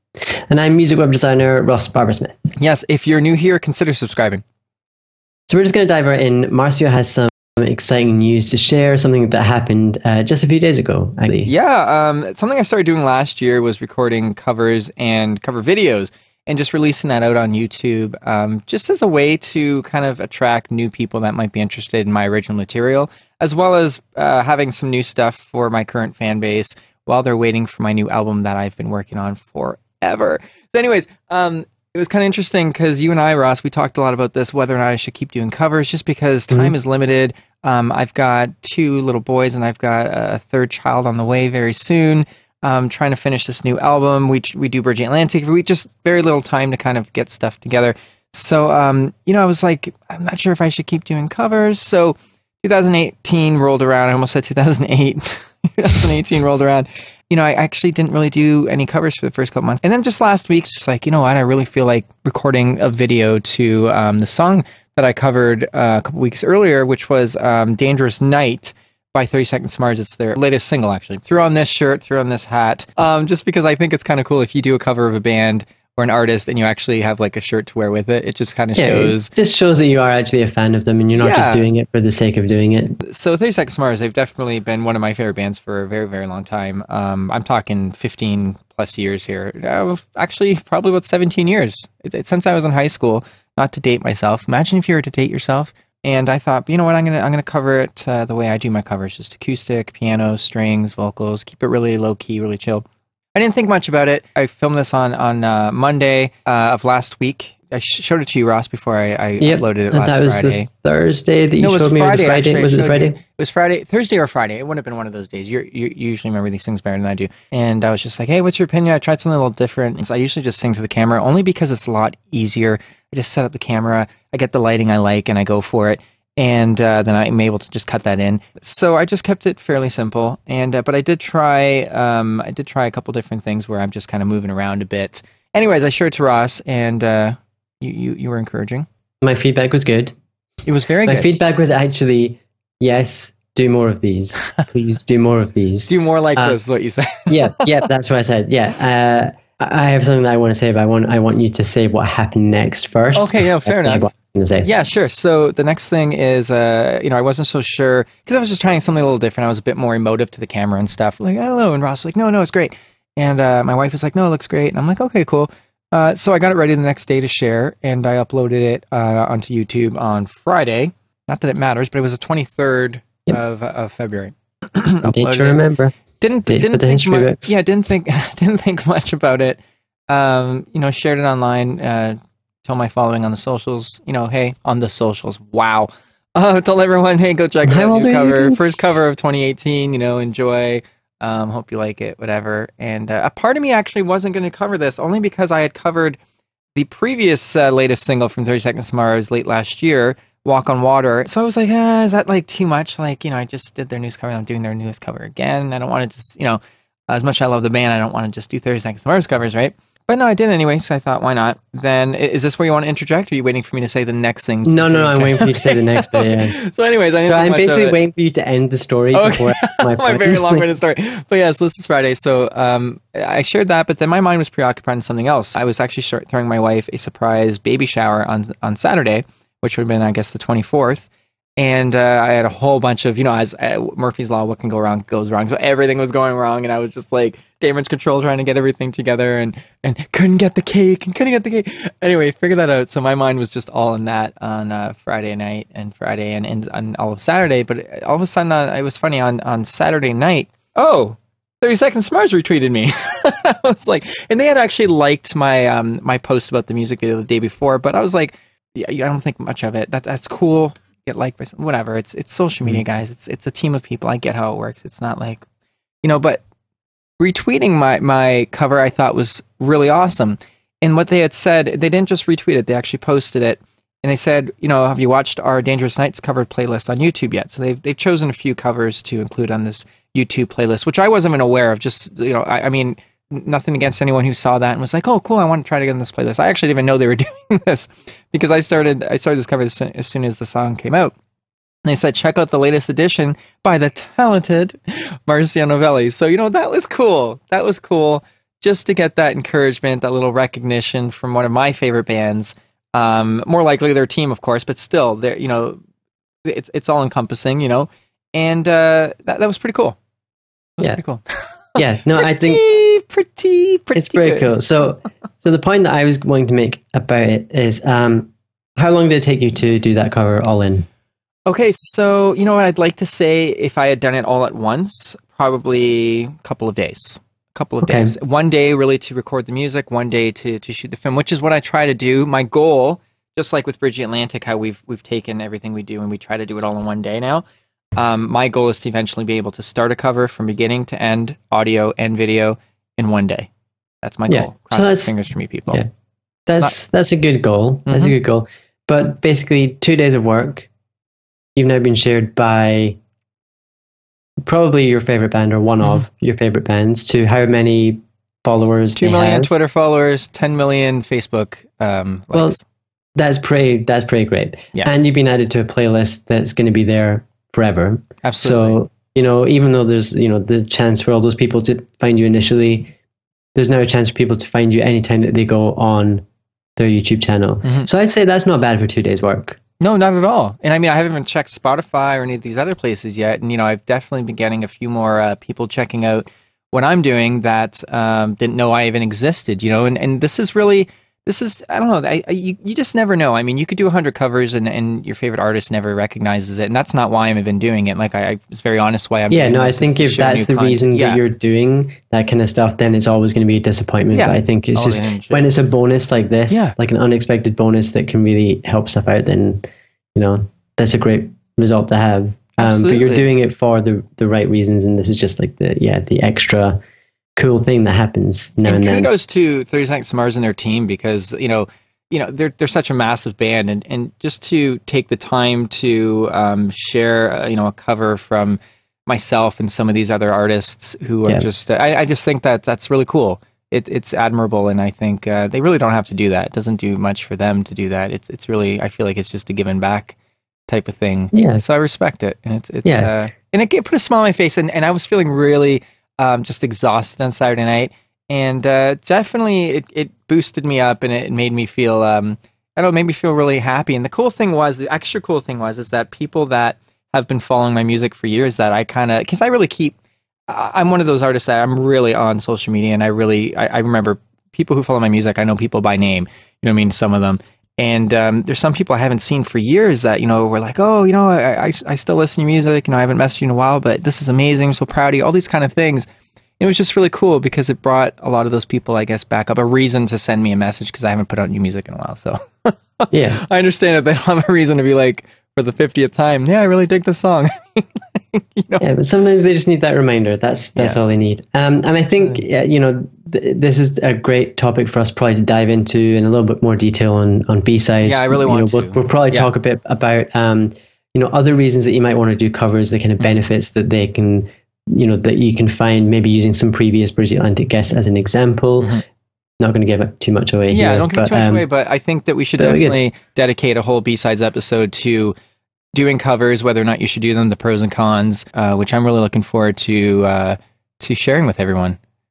And I'm music web designer Ross Barber-Smith. Yes, if you're new here, consider subscribing. So we're just going to dive right in. Marcio has some exciting news to share, something that happened uh, just a few days ago, actually. Yeah, um, something I started doing last year was recording covers and cover videos and just releasing that out on YouTube um, just as a way to kind of attract new people that might be interested in my original material, as well as uh, having some new stuff for my current fan base while they're waiting for my new album that I've been working on forever. So, anyways, um, it was kind of interesting because you and I, Ross, we talked a lot about this whether or not I should keep doing covers just because time mm-hmm. is limited. Um, I've got two little boys and I've got a third child on the way very soon. Um, trying to finish this new album. We we do Bridge the Atlantic. We just very little time to kind of get stuff together. So um, you know, I was like, I'm not sure if I should keep doing covers. So 2018 rolled around. I almost said 2008. 2018 rolled around, you know, I actually didn't really do any covers for the first couple months. And then just last week, just like, you know what, I really feel like recording a video to um, the song that I covered uh, a couple weeks earlier, which was um, Dangerous Night by 30 Seconds to Mars. It's their latest single, actually. Threw on this shirt, threw on this hat, um, just because I think it's kind of cool if you do a cover of a band or an artist and you actually have like a shirt to wear with it. It just kind of yeah, shows. It just shows that you are actually a fan of them and you're not yeah. just doing it for the sake of doing it. So 30 Seconds to Mars, they've definitely been one of my favorite bands for a very, very long time. Um, I'm talking 15 plus years here. Uh, actually, probably about 17 years it, it, since I was in high school. Not to date myself. Imagine if you were to date yourself. And I thought, you know what, I'm gonna I'm gonna cover it uh, the way I do my covers, just acoustic, piano, strings, vocals, keep it really low key, really chill. I didn't think much about it. I filmed this on on uh, Monday uh, of last week. I showed it to you, Ross, before I, I yep. uploaded it last that was Friday. The Thursday that you no, showed me. Friday, Friday? Actually, was it Friday? You. It was Friday, Thursday or Friday. It wouldn't have been one of those days. You're, you usually remember these things better than I do. And I was just like, hey, what's your opinion? I tried something a little different. And so I usually just sing to the camera only because it's a lot easier. I just set up the camera, I get the lighting I like, and I go for it and uh, then I'm able to just cut that in. So I just kept it fairly simple, and uh, but I did try um, I did try a couple different things where I'm just kind of moving around a bit. Anyways, I showed it to Ross, and uh, you, you you were encouraging. My feedback was good. It was very good. My good. feedback was actually yes. Do more of these, please. do more of these. Do more like uh, this is what you said. yeah, yeah, that's what I said. Yeah, uh, I have something that I want to say, but I want I want you to say what happened next first. Okay, yeah, fair enough. Yeah, sure. So the next thing is, uh, you know, I wasn't so sure because I was just trying something a little different. I was a bit more emotive to the camera and stuff. Like, hello, and Ross like, no, no, it's great. And uh, my wife was like, no, it looks great. And I'm like, okay, cool. Uh, so I got it ready the next day to share, and I uploaded it uh, onto YouTube on Friday. Not that it matters, but it was the 23rd yep. of, of February. Did you remember? Didn't Date didn't think much, yeah didn't think didn't think much about it. Um, you know, shared it online uh, tell my following on the socials, you know, hey, on the socials. Wow. Uh, tell everyone, hey, go check out the cover. First cover of 2018, you know, enjoy. Um, hope you like it, whatever. And uh, a part of me actually wasn't going to cover this only because I had covered the previous uh, latest single from 30 Seconds to Mars late last year, Walk on Water. So I was like, ah, is that like too much? Like, you know, I just did their newest cover. I'm doing their newest cover again. I don't want to just, you know, as much as I love the band, I don't want to just do 30 Seconds to Mars covers, right? But no, I did anyway, so I thought, why not? Then, is this where you want to interject? Are you waiting for me to say the next thing? No, no, no I'm waiting for you to say the next bit. Yeah. so, anyways, I so I'm basically waiting for you to end the story okay. before my, my very long-winded story. But yes, this is Friday, so um, I shared that, but then my mind was preoccupied in something else. I was actually throwing my wife a surprise baby shower on on Saturday, which would have been, I guess, the 24th and uh, I had a whole bunch of, you know, as uh, Murphy's Law, what can go wrong goes wrong. So everything was going wrong, and I was just like damage control trying to get everything together, and and couldn't get the cake, and couldn't get the cake. Anyway, figure that out. So my mind was just all in that on uh, Friday night and Friday and, and on all of Saturday. But all of a sudden, uh, it was funny on on Saturday night. Oh, 30 Seconds Mars retweeted me. I was like, and they had actually liked my um my post about the music video the day before, but I was like, yeah, I don't think much of it. That that's cool get liked by some, whatever. It's it's social media, mm-hmm. guys. It's it's a team of people. I get how it works. It's not like, you know, but retweeting my my cover I thought was really awesome. And what they had said, they didn't just retweet it; they actually posted it. And they said, you know, have you watched our Dangerous Nights covered playlist on YouTube yet? So they've they've chosen a few covers to include on this YouTube playlist, which I wasn't even aware of. Just you know, I, I mean, nothing against anyone who saw that and was like, "Oh, cool! I want to try to get on this playlist." I actually didn't even know they were doing this because I started I started this cover as soon as the song came out, And they said, check out the latest edition by the talented Marcio Novelli. So, you know, that was cool. That was cool just to get that encouragement, that little recognition from one of my favorite bands. Um, more likely their team, of course, but still, they're, you know, it's, it's all encompassing, you know, and uh, that, that was pretty cool. That Was yeah. pretty cool. yeah, no, pretty, I think pretty, pretty. It's pretty good. cool. So, so the point that I was going to make about it is, um, how long did it take you to do that cover all in? Okay, so you know what I'd like to say if I had done it all at once, probably a couple of days. A couple of Okay. days. One day really to record the music, one day to to shoot the film, which is what I try to do. My goal, just like with Bridge the Atlantic, how we've we've taken everything we do and we try to do it all in one day now. Um, my goal is to eventually be able to start a cover from beginning to end, audio and video, in one day. That's my Yeah. goal. Cross your that's- fingers for me, people. Yeah. That's that's a good goal. That's a Mhm. good goal. But basically, two days of work, you've now been shared by probably your favorite band or one Mhm. of your favorite bands. To how many followers? Two million have. Twitter followers, ten million Facebook um, likes. Well, That's pretty. That's pretty great. Yeah. And you've been added to a playlist that's going to be there forever. Absolutely. So, you know, even though there's, you know, the chance for all those people to find you initially, there's now a chance for people to find you anytime that they go on their YouTube channel. Mhm. So I'd say that's not bad for two days' work. No, not at all. And I mean, I haven't even checked Spotify or any of these other places yet. And you know, I've definitely been getting a few more uh, people checking out what I'm doing that um, didn't know I even existed. You know, and and this is really this is I don't know. I, I you, you just never know. I mean, you could do hundred covers and and your favorite artist never recognizes it, and that's not why I'm even doing it. Like I, I was very honest why I'm. Doing it. Yeah, no, I think if that's the content. reason yeah. that you're doing that kind of stuff, then it's always going to be a disappointment. Yeah. But I think it's just when it's a bonus like this, Yeah. like an unexpected bonus that can really help stuff out, then, you know, that's a great result to have. Um, but you're doing it for the, the right reasons. And this is just like the, yeah, the extra cool thing that happens now and, and then. kudos to 30 Seconds to Mars and their team because you know you know they're they're such a massive band and and just to take the time to um, share uh, you know a cover from myself and some of these other artists who are Yeah. just I, I just think that that's really cool it, it's admirable and I think uh, they really don't have to do that it doesn't do much for them to do that it's it's really I feel like it's just a giving back type of thing Yeah. so I respect it and it's it's Yeah. uh, and it, it put a smile on my face and, and I was feeling really um, just exhausted on Saturday night and uh, definitely it, it boosted me up and it made me feel um, I don't know, made me feel really happy. And the cool thing was, the extra cool thing was, is that people that have been following my music for years, that I kind of, because I really keep, I'm one of those artists that I'm really on social media, and I really, I, I remember people who follow my music. I know people by name. You know what I mean? Some of them. And um, there's some people I haven't seen for years that you know were like, oh, you know, I, I, I still listen to your music. You know, I haven't messaged you in a while, but this is amazing. I'm so proud of you. All these kind of things. It was just really cool because it brought a lot of those people, I guess, back up. A reason to send me a message because I haven't put out new music in a while. So yeah. I understand if they don't have a reason to be like for the fiftieth time. Yeah, I really dig this song. you know, Yeah, but sometimes they just need that reminder. That's that's Yeah. all they need. Um, and I think yeah, you know th- this is a great topic for us probably to dive into in a little bit more detail on on B sides. Yeah, I really you want know, to. We'll, we'll probably Yeah. talk a bit about um, you know other reasons that you might want to do covers, the kind Mm-hmm. of benefits that they can you know that you can find maybe using some previous Bridge the Atlantic guests as an example. Mhm. Not going to give it too much away. yeah, here, don't give but, too much um, away, but I think that we should but we could- definitely dedicate a whole B sides episode to doing covers, whether or not you should do them, the pros and cons, uh, which I'm really looking forward to uh, to sharing with everyone.